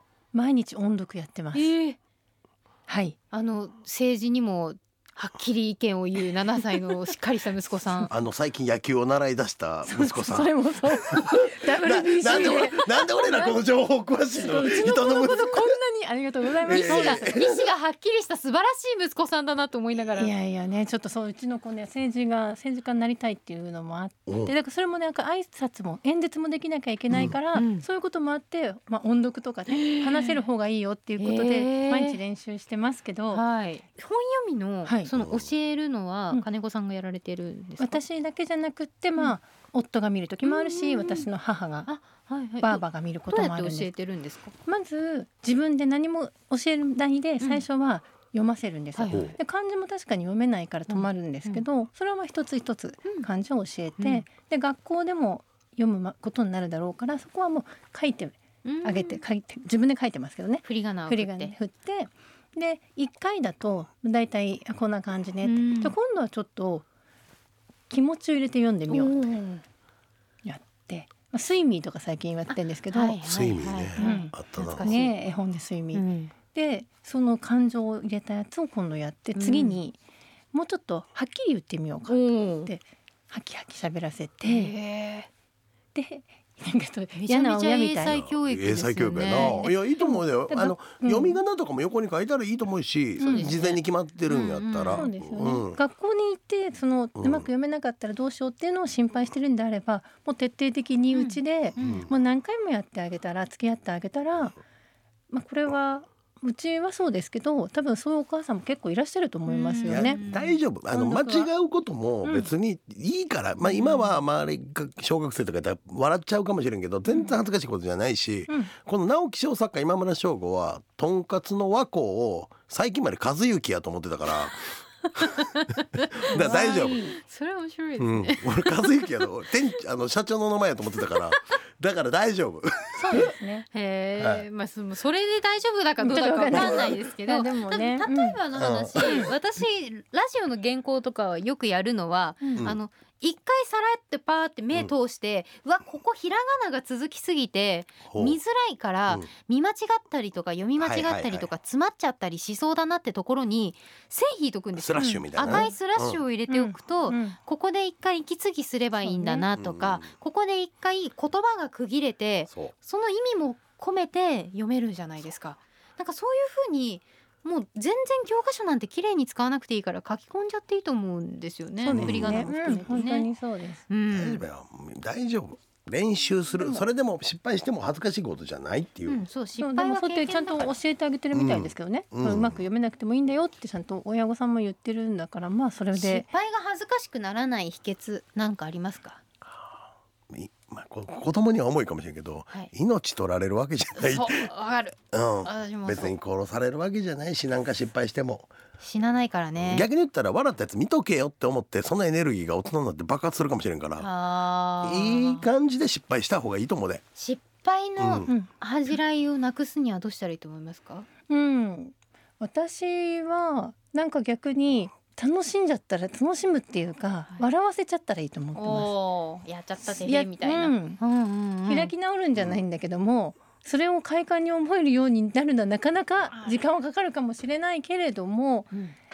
毎日音読やってますええはいあの政治にもはっきり意見を言う7歳のしっかりした息子さんあの最近野球を習い出した息子さんそれもそう WBC ななんでで俺なんで俺らこの情報詳しいのうちの子のことこんなにありがとうございます。え意思えが意思がはっきりした素晴らしい息子さんだなと思いながらいやいやねちょっとそううちの子ね政治が政治家になりたいっていうのもあってうんだからそれもねなんか挨拶も演説もできなきゃいけないから、うんうんそういうこともあって、まあ、音読とかね話せる方がいいよっていうことで、へー毎日練習してますけど、はい本読みの、はいその教えるのはうん金子さんがやられてるんですか、私だけじゃなくってまあ、夫が見る時もあるし、うん私の母があはいはいばあばが見るこどとうもやあってるん教ですえてるんですかまず自分で何も教えるないで最初は読ませるんですよ、はいはいほで漢字も確かに読めないから止まるんですけど、それは一つ一つうん漢字を教えて、うんで学校でも読むまことになるだろうからそこはもう書いてあげて書いて自分で書いてますけどね振り仮名を振振っりてがね振ってで1回だとだいたいあこんな感じねって、うんじゃあ今度はちょっと気持ちを入れて読んでみようおとーやって、まあ、スイミーとか最近やってるんですけど、はい睡眠ねはいうんはいあったな懐かしいね絵本でスイミー、うんでその感情を入れたやつを今度やってうん次にもうちょっとはっきり言ってみようか、おーでハキハキ喋らせて、へでなんかとーめちゃ嫌なめちゃ親み英たい才教育英ですよね才教育やないやいいと思うよでもあの、うん読み仮名とかも横に書いたらいいと思うし、そうですね事前に決まってるんやったら、そうですよね、うん学校に行ってそのううんまく読めなかったらどうしようっていうのを心配してるんであればもう徹底的にうちで、うんうんもう何回もやってあげたら付き合ってあげたら、まあ、これはうちはそうですけど多分そういうお母さんも結構いらっしゃると思いますいよやね。大丈夫あの間今度は違うことも別にいいから、まあ今は周りが小学生とかだったら笑っちゃうかもしれんけど全然恥ずかしいことじゃないし、うんこの直木賞作家今村翔吾はとんかつの和光を最近まで和幸やと思ってたからだから大丈夫可愛いそれは面白いですうん、ね俺和幸やと店あの社長の名前やと思ってたからだから大丈夫そうですねへはえまあそのそれで大丈夫だかどうだかわかんないですけちどょっとわかん ないいやでもね例えばの話私ラジオの原稿とかはよくやるのはんあの一回さらってパーって目通して、うわここひらがなが続きすぎてほう見づらいから、うん見間違ったりとか読み間違はいっはたいはりいとか詰まっちゃったりしそうだなってところに線引いとくんですスよ、ラッシュみたいなね、赤いスラッシュを入れておくと、うんここで一回息継ぎすればいいんだなとそか、うねここで一回言葉が区切れてそうその意味も込めて読めるじゃないですか。なんかそういう風にもう全然教科書なんて綺麗に使わなくていいから書き込んじゃっていいと思うんですよね。そうですね振り仮名も含めてうん本当ね。にそうです。う大ん丈夫よ大丈夫練習すでるもそれでも失敗しても恥ずかしいことじゃないっていう、うん、そう失そうで敗もはそうやっ経てち験ゃんだとか教らえてあげてるみたいですけどね、ううんうまく読めなくてもいいんだよってちゃんと親御さんも言ってるんだからまあそれ失で敗が恥ずかしくならない秘訣なんかありますか。いまあ、こ子供には重いかもしれんけど、はい命取られるわけじゃない、そうわかる。う私ん、もそう別に殺されるわけじゃないしなんか失敗しても、死なないからね。逆に言ったら笑ったやつ見とけよって思ってそのエネルギーが大人になって爆発するかもしれんからああ。いい感じで失敗した方がいいと思うで。失敗うのんうん、恥じらいをなくすにはどうしたらいいと思いますか。うん、私はなんか逆に楽しんじゃったら楽しむっていうか、い笑わせちゃったらいいと思ってまおお、やっちゃっす。たいやでみたいな。ううんんうんうん。開き直るんじゃないんだけども、それを快感に思えるようになるのはなかなか時間はかかるかもしれないけれどもうん。